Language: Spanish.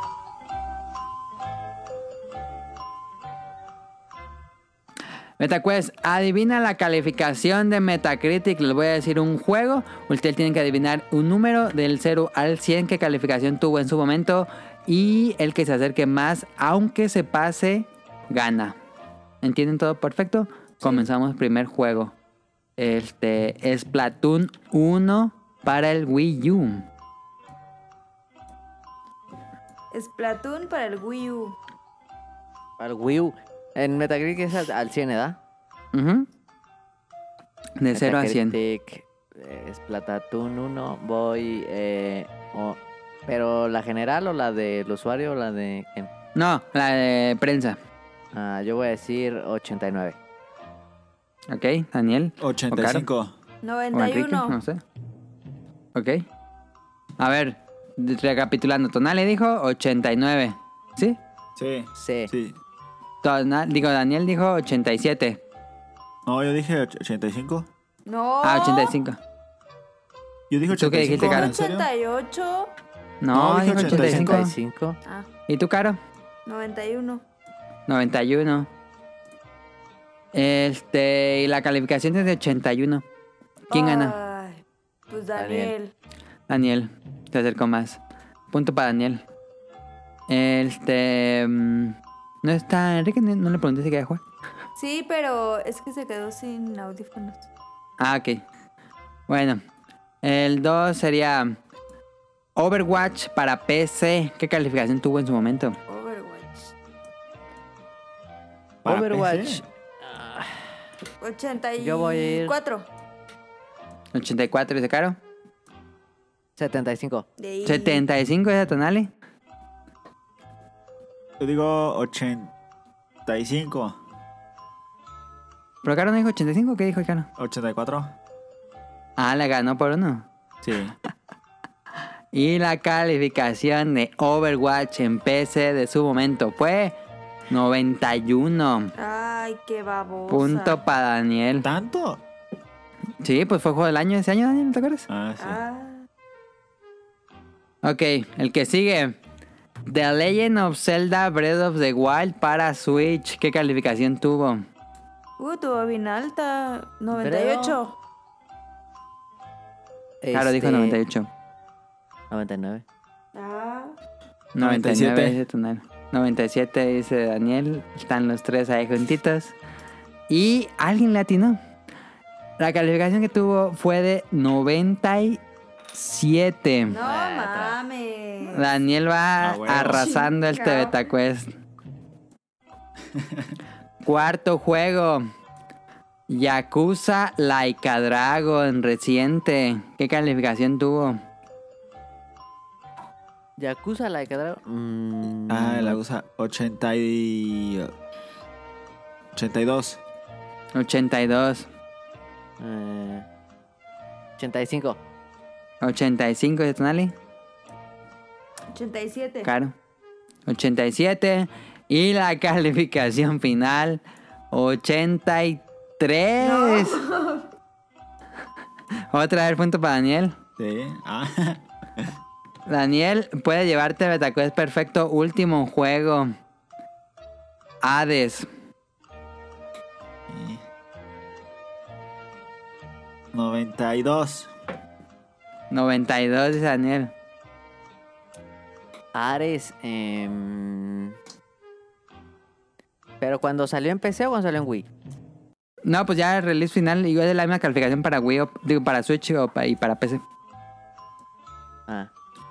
MetaQuest, adivina la calificación de Metacritic. Les voy a decir un juego. Ustedes tienen que adivinar un número del 0 al 100, qué calificación tuvo en su momento. Y el que se acerque más, aunque se pase, gana. ¿Entienden todo perfecto? Comenzamos primer juego. Este es Platoon 1 para el Wii U. Splatoon para el Wii U. Para el Wii U. En Metacritic es al, al 100, ¿verdad? Ujú. De 0 a 100. Metacritic, eh, Es Platatún 1. Voy. eh, o- pero la general o la del usuario o la de. quién? No, la de prensa. Ah, yo voy a decir 89. ¿Ok, Daniel? 85. ¿O Enrique? 91. No sé. Ok. A ver, recapitulando. Tonale dijo 89. ¿Sí? Sí, C. sí. Tona- digo, Daniel dijo 87. No, yo dije och- 85. No. Oh. Ah, 85. Yo dije ¿Tú qué 85. dijiste, Caro? ¿en serio? 88, No, No, dijo dije 85. 85. ¿Y tú, Caro? 91. 91. Este, y la calificación es de 81. ¿Quién gana? Ay, Pues Daniel. Daniel. Daniel. Te acerco más. Punto para Daniel. Este. mm, No está. Enrique no no le pregunté si quería jugar. Sí, pero es que se quedó sin audífonos. Ah, ok. Bueno. El 2 sería. Overwatch para PC. ¿Qué calificación tuvo en su momento? Overwatch. Para Overwatch. PC. 84. Yo voy a ir- 84 dice Caro. 75. De ahí. 75 dice Tonali. Yo digo 85. ¿Pero Caro no dijo 85 o qué dijo Caro? 84. Ah, la ganó por uno. Sí. Y la calificación de Overwatch en PC de su momento fue 91. Ay, qué babosa. Punto para Daniel. ¿Tanto? Sí, pues fue juego del año ese año, Daniel, ¿te acuerdas? Ah, sí. Ah, Ok, el que sigue. The Legend of Zelda Breath of the Wild para Switch. ¿Qué calificación tuvo? uh, tuvo bien alta. 98. Claro, dijo Este, 98. 99. Ah, 99 97. dice Tonal. 97 dice Daniel. Están los tres ahí juntitos. Y alguien latino. La calificación que tuvo fue de 97. no Ah, mames. Daniel va Ah, bueno. arrasando el Chingao. Tebeta Quest. Cuarto juego. Yakuza Laika Dragon reciente. ¿Qué calificación tuvo? Yakuza la de Cadra- Mm, Ah, la usa 80 y... 82. 82. eh, 85. 85 de Tonali. 87. Claro. 87. Y la calificación final, 83. Otra vez punto para Daniel. Sí. Ah, Daniel, puede llevarte el Betacuest perfecto. Último juego. Hades. 92. 92, dice Daniel. Ares. em, Pero cuando salió en PC o cuando salió en Wii. No, pues ya el release final igual es la misma calificación para Wii, o- digo, para Switch o pa- y para PC. Ah.